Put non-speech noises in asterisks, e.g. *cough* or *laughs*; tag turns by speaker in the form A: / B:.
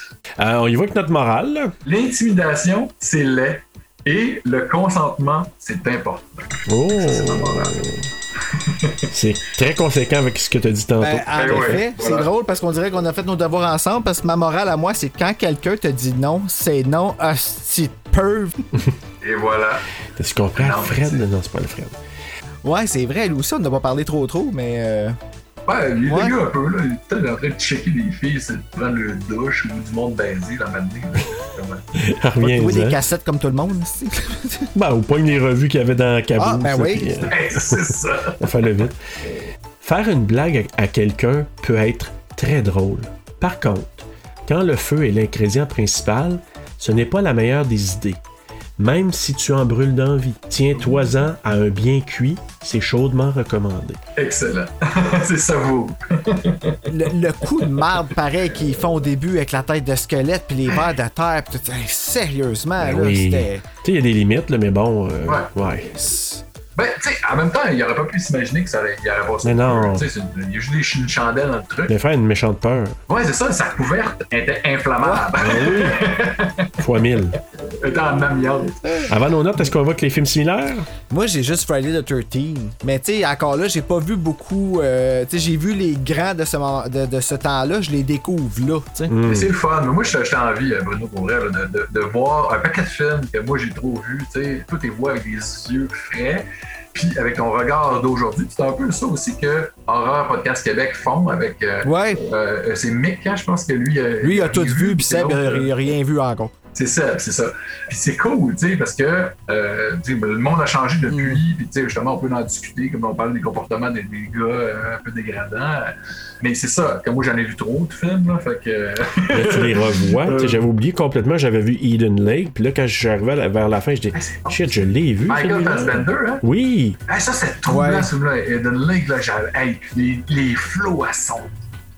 A: Euh, on y va avec notre morale, là.
B: L'intimidation, c'est laid. Et le consentement, c'est important.
A: Oh! C'est très conséquent avec ce que tu as dit tantôt.
C: Ben, en effet, c'est drôle parce qu'on dirait qu'on a fait nos devoirs ensemble parce que ma morale à moi, c'est quand quelqu'un te dit non, c'est non, hostie de perv.
B: Et voilà.
A: T'as-tu compris? Fred? Non, c'est pas le Fred. *laughs*
C: Ouais, c'est vrai, lui aussi, on n'a pas parlé trop trop, mais... euh,
B: Ouais, il est
C: Ouais.
B: dégueu un peu, là. Il est peut-être en train de checker les filles, c'est de prendre le douche ou du monde baiser dans la matinée. là.
A: *laughs*
B: Comment-
A: Reviens
C: trouver des cassettes comme tout le monde. c'est-
A: Ben, ou pogne les revues qu'il y avait dans la cabine.
C: Ah, ben
A: ça,
C: oui.
A: puis, euh,
B: c'est ça.
A: on fait le vite. Faire une blague à à quelqu'un peut être très drôle. Par contre, quand le feu est l'ingrédient principal, ce n'est pas la meilleure des idées. Même si tu en brûles d'envie, tiens-toi-en à un bien cuit, c'est chaudement recommandé.
B: Excellent. *laughs* c'est savoureux.
C: *laughs* Le, le coup de marde pareil qu'ils font au début avec la tête de squelette puis les verres de terre. pis tout- hey, sérieusement, Ah, là,
A: Oui. Tu
C: c'était...
A: sais, il y a des limites, là, mais bon, euh,
B: Ouais.
A: ouais.
B: Ben, tu sais, en même temps, il aurait pas pu s'imaginer que ça allait, il aurait pas
A: Mais non.
B: Tu sais, c'est une- il y a juste des ch- une chandelle dans le truc.
A: Mais faire une méchante peur,
B: Ouais, c'est ça, sa couverte était inflammable.
A: fois mille.
B: *laughs* Elle était en amiante.
A: Avant nos notes, est-ce qu'on voit que les films similaires?
C: Moi, j'ai juste Friday the 13. Mais tu sais, encore là, j'ai pas vu beaucoup. euh, tu sais, j'ai vu les grands de ce, moment- de, de ce temps-là, je les découvre là. tu sais.
B: Mais C'est le fun. Mais Moi, je suis en vie, Bruno, pour vrai, là, de, de- de voir un paquet de films que moi, j'ai trop vu. Tu sais, toi, t'es vois avec des yeux frais. Puis, avec ton regard d'aujourd'hui, c'est un peu ça aussi que Horreur Podcast Québec font avec. euh,
C: Ouais.
B: euh, c'est Mick, hein, je pense que lui. euh,
C: Lui, il a tout
B: rien
C: vu, puis Seb, il a-
B: l'autre,
C: il a rien vu encore.
B: C'est ça, c'est ça. Puis c'est cool, tu sais, parce que euh, tu sais, le monde a changé
A: Mm.
B: depuis, puis tu sais, justement, on peut en discuter, comme on parle des comportements des, des gars euh, un peu dégradants. Mais c'est ça, comme moi, j'en ai vu trop de films, là, fait
A: *laughs*
B: que... *laughs*
A: Là, tu les revois. Tu sais, J'avais oublié complètement, j'avais vu Eden Lake. Puis là, quand j'arrivais à la- vers la fin, je dis Shit, je l'ai vu.
B: Michael
A: celui-là.
B: Fassbender, hein?
A: Oui.
B: Hey, ça, c'est trop
A: Ouais.
B: bien, ce film-là. Eden Lake, là, j'avais... Hey, les, les flots, elles sont